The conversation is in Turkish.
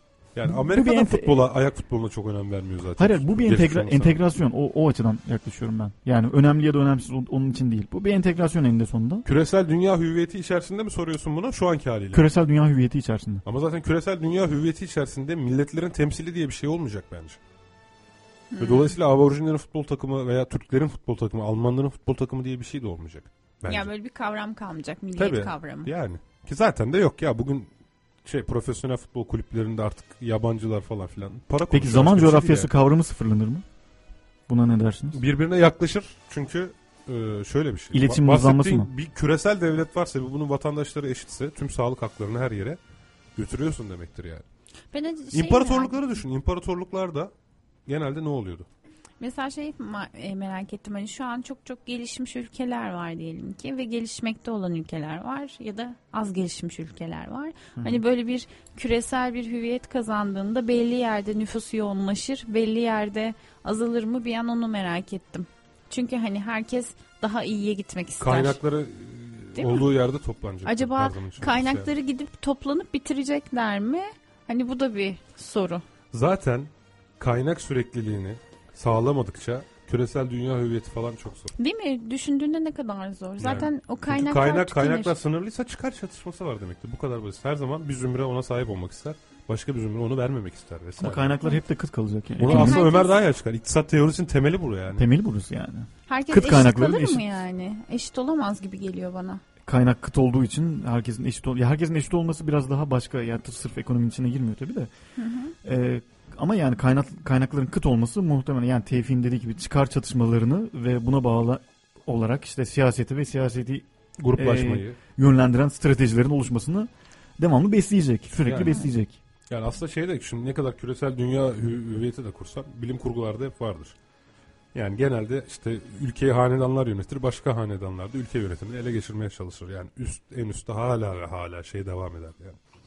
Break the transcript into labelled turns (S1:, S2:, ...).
S1: Yani
S2: Bu
S1: Amerika
S2: bir
S1: da
S2: ente-
S1: futbola, ayak futboluna çok önem vermiyor zaten.
S2: Hayır hayır, bu bir
S1: Geçmiş
S2: entegra-
S1: olmasına.
S2: entegrasyon. O, o açıdan yaklaşıyorum ben. Yani önemli ya da önemsiz o- onun için değil. Bu bir entegrasyon eninde sonunda.
S1: Küresel dünya hüviyeti içerisinde mi soruyorsun bunu şu anki haliyle?
S2: Küresel dünya hüviyeti içerisinde.
S1: Ama zaten küresel dünya hüviyeti içerisinde milletlerin temsili diye bir şey olmayacak bence. Ve
S2: Hmm.
S1: dolayısıyla aborjinlerin futbol takımı veya Türklerin futbol takımı, Almanların futbol takımı diye bir şey de olmayacak. Bence.
S3: Ya böyle bir kavram kalmayacak. Milliyet
S1: Tabii.
S3: kavramı.
S1: Yani. Ki zaten de yok ya bugün şey profesyonel futbol kulüplerinde artık yabancılar falan filan para
S2: Peki
S1: konuşuyor,
S2: zaman
S1: başka bir şey
S2: coğrafyası
S1: değil yani.
S2: kavramı sıfırlanır mı? Buna ne dersiniz?
S1: birbirine yaklaşır. Çünkü e, şöyle bir şey.
S2: İletişim
S1: Ba-
S2: hızlanması mı?
S1: bahsettiğin Bir küresel devlet varsa ve bunun vatandaşları eşitse tüm sağlık haklarını her yere götürüyorsun demektir yani.
S3: Ben de şey
S1: İmparatorlukları düşün. İmparatorluklar da genelde ne oluyordu?
S3: Mesela şey ma- e, merak ettim hani şu an çok çok gelişmiş ülkeler var diyelim ki ve gelişmekte olan ülkeler var ya da az gelişmiş ülkeler var.
S4: Hı hı.
S3: Hani böyle bir küresel bir hüviyet kazandığında belli yerde nüfus yoğunlaşır, belli yerde azalır mı bir an onu merak ettim. Çünkü hani herkes daha iyiye gitmek ister.
S1: Kaynakları e,
S3: Değil mi?
S1: olduğu yerde toplanacak.
S3: Acaba
S1: her zaman şey için.
S3: kaynakları gidip toplanıp bitirecekler mi? Hani bu da bir soru.
S1: Zaten kaynak sürekliliğini sağlamadıkça küresel dünya hüviyeti falan çok zor.
S3: Değil mi? Düşündüğünde ne kadar zor. Zaten
S1: Yani.
S3: o
S1: Çünkü
S3: kaynaklar
S1: kaynak
S3: tükenir.
S1: kaynaklar sınırlıysa çıkar çatışması var demektir. Bu kadar basit. Her zaman bir zümre ona sahip olmak ister. başka bir zümre onu vermemek ister vesaire.
S2: Ama kaynaklar hep de kıt kalacak yani.
S1: Bunu
S2: Ekonomi-
S1: aslında Ömer daha iyi açıklar. İktisat teorisinin temeli bu yani.
S2: Temeli burası yani.
S3: Herkes
S2: Kıt
S3: eşit
S2: kaynakların
S3: kalır
S2: eşit.
S3: mı yani? Eşit olamaz gibi geliyor bana.
S2: Kaynak kıt olduğu için herkesin eşit ol ya herkesin eşit olması biraz daha başka yani tır- sırf ekonominin içine girmiyor tabii de.
S3: Hı hı.
S2: Ee, ama yani kaynak kaynakların kıt olması muhtemelen yani Tevfik'in dediği gibi çıkar çatışmalarını ve buna bağlı olarak işte siyaseti ve siyaseti
S1: Gruplaşmayı.
S2: yönlendiren stratejilerin oluşmasını devamlı besleyecek. Sürekli
S1: Yani.
S2: besleyecek.
S1: Yani aslında şey de şimdi ne kadar küresel dünya hü- hüviyeti de kursam bilim kurgularda hep vardır. Yani genelde işte ülkeyi hanedanlar yönetir, başka hanedanlar da ülke yönetimini ele geçirmeye çalışır. Yani üst en üstte hala ve hala şey devam eder yani.